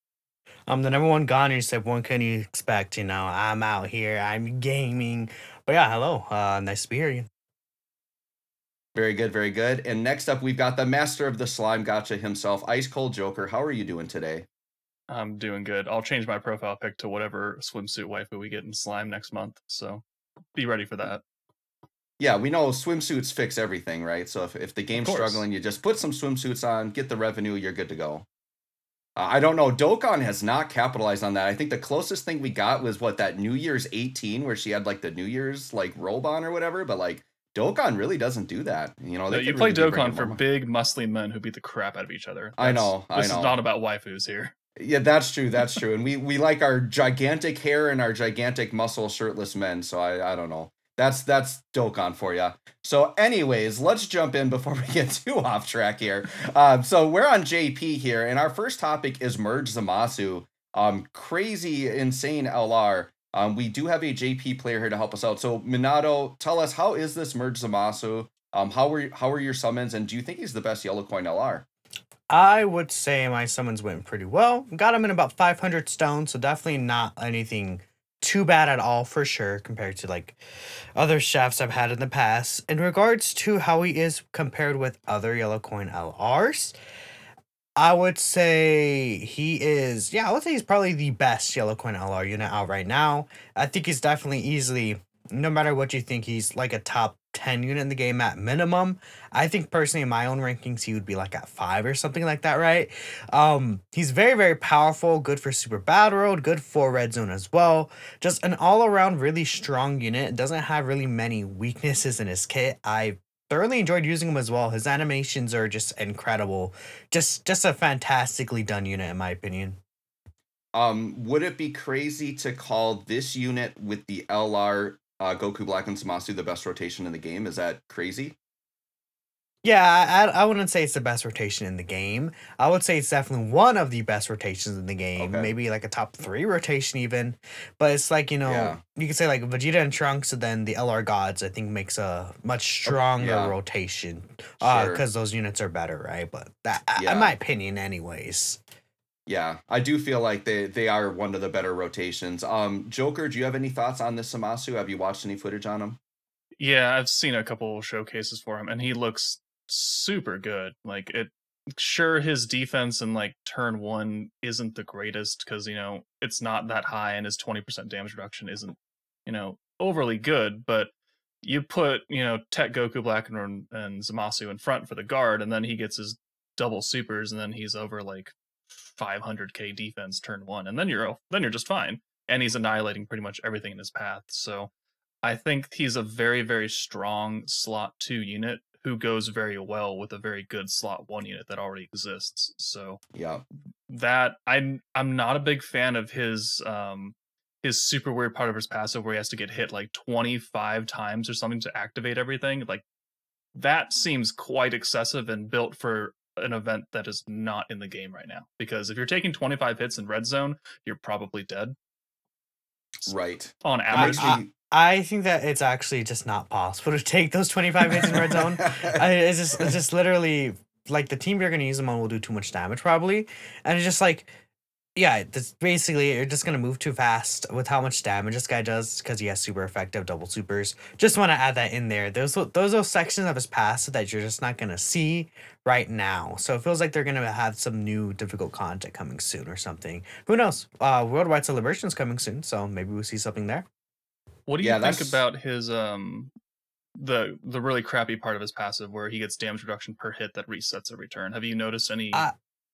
I'm the number one Ganyu, so what can you expect? You know, I'm out here, I'm gaming. But yeah, hello. Uh, nice to be here again. Very good, very good. And next up, we've got the master of the slime gotcha himself, Ice Cold Joker. How are you doing today? I'm doing good. I'll change my profile pic to whatever swimsuit waifu we get in slime next month. So be ready for that. Yeah, we know swimsuits fix everything, right? So if, if the game's struggling, you just put some swimsuits on, get the revenue, you're good to go. Uh, I don't know. Dokkan has not capitalized on that. I think the closest thing we got was what that New Year's 18, where she had like the New Year's like robe on or whatever. But like Dokkan really doesn't do that. You know, No, you play really Dokkan for more- big, muscly men who beat the crap out of each other. I That's- know, I This know. is not about waifus here. Yeah, that's true. That's true. And we we like our gigantic hair and our gigantic muscle shirtless men. So I I don't know. That's that's Dokkan for you. So, anyways, let's jump in before we get too off track here. Um, so we're on JP here, and our first topic is Merge Zamasu. Um, crazy, insane LR. Um, we do have a JP player here to help us out. So, Minato, tell us how is this Merge Zamasu? Um, how were how are your summons, and do you think he's the best yellow coin LR? I would say my summons went pretty well. Got him in about 500 stones, so definitely not anything too bad at all for sure compared to like other chefs I've had in the past. In regards to how he is compared with other yellow coin LRs, I would say he is, yeah, I would say he's probably the best yellow coin LR unit out right now. I think he's definitely easily, no matter what you think, he's like a top 10 unit in the game at minimum. I think personally in my own rankings he would be like at 5 or something like that, right? Um he's very very powerful, good for super battle road, good for red zone as well. Just an all-around really strong unit. Doesn't have really many weaknesses in his kit. I thoroughly enjoyed using him as well. His animations are just incredible. Just just a fantastically done unit in my opinion. Um, would it be crazy to call this unit with the LR uh, Goku Black and Zamasu the best rotation in the game? Is that crazy? Yeah, I, I wouldn't say it's the best rotation in the game. I would say it's definitely one of the best rotations in the game. Okay. Maybe like a top three rotation even. But it's like you know Yeah. you could say like Vegeta and Trunks, and then the LR Gods. I think makes a much stronger yeah. rotation. Uh, Sure. because those units are better, right? But that, Yeah. in my opinion, anyways. Yeah, I do feel like they they are one of the better rotations. Um, Joker, do you have any thoughts on this Zamasu? Have you watched any footage on him? Yeah, I've seen a couple showcases for him, and he looks super good. Like it, sure, his defense in like turn one isn't the greatest because you know it's not that high, and his twenty percent damage reduction isn't you know overly good. But you put you know Tech Goku Black and, and Zamasu in front for the guard, and then he gets his double supers, and then he's over like 500k defense turn one, and then you're then you're just fine. And he's annihilating pretty much everything in his path. So I think he's a very, very strong slot two unit who goes very well with a very good slot one unit that already exists. So Yeah, that I'm I'm not a big fan of his um his super weird part of his passive where he has to get hit like 25 times or something to activate everything. Like that seems quite excessive and built for an event that is not in the game right now. Because if you're taking 25 hits in red zone, you're probably dead right. on average. makes I- I think that it's actually just not possible to take those 25 hits in red zone. I, it's just it's just literally like the team you're gonna use them on will do too much damage probably, and it's just like, yeah, that's basically you're just gonna move too fast with how much damage this guy does because he has super effective double supers. Just want to add that in there. Those those are sections of his passive that you're just not gonna see right now. So it feels like they're gonna have some new difficult content coming soon or something. Who knows? Uh, Worldwide Celebration's coming soon, so maybe we'll see something there. What do you Yeah, think that's- about his um the the really crappy part of his passive where he gets damage reduction per hit that resets every turn? Have you noticed any? Uh,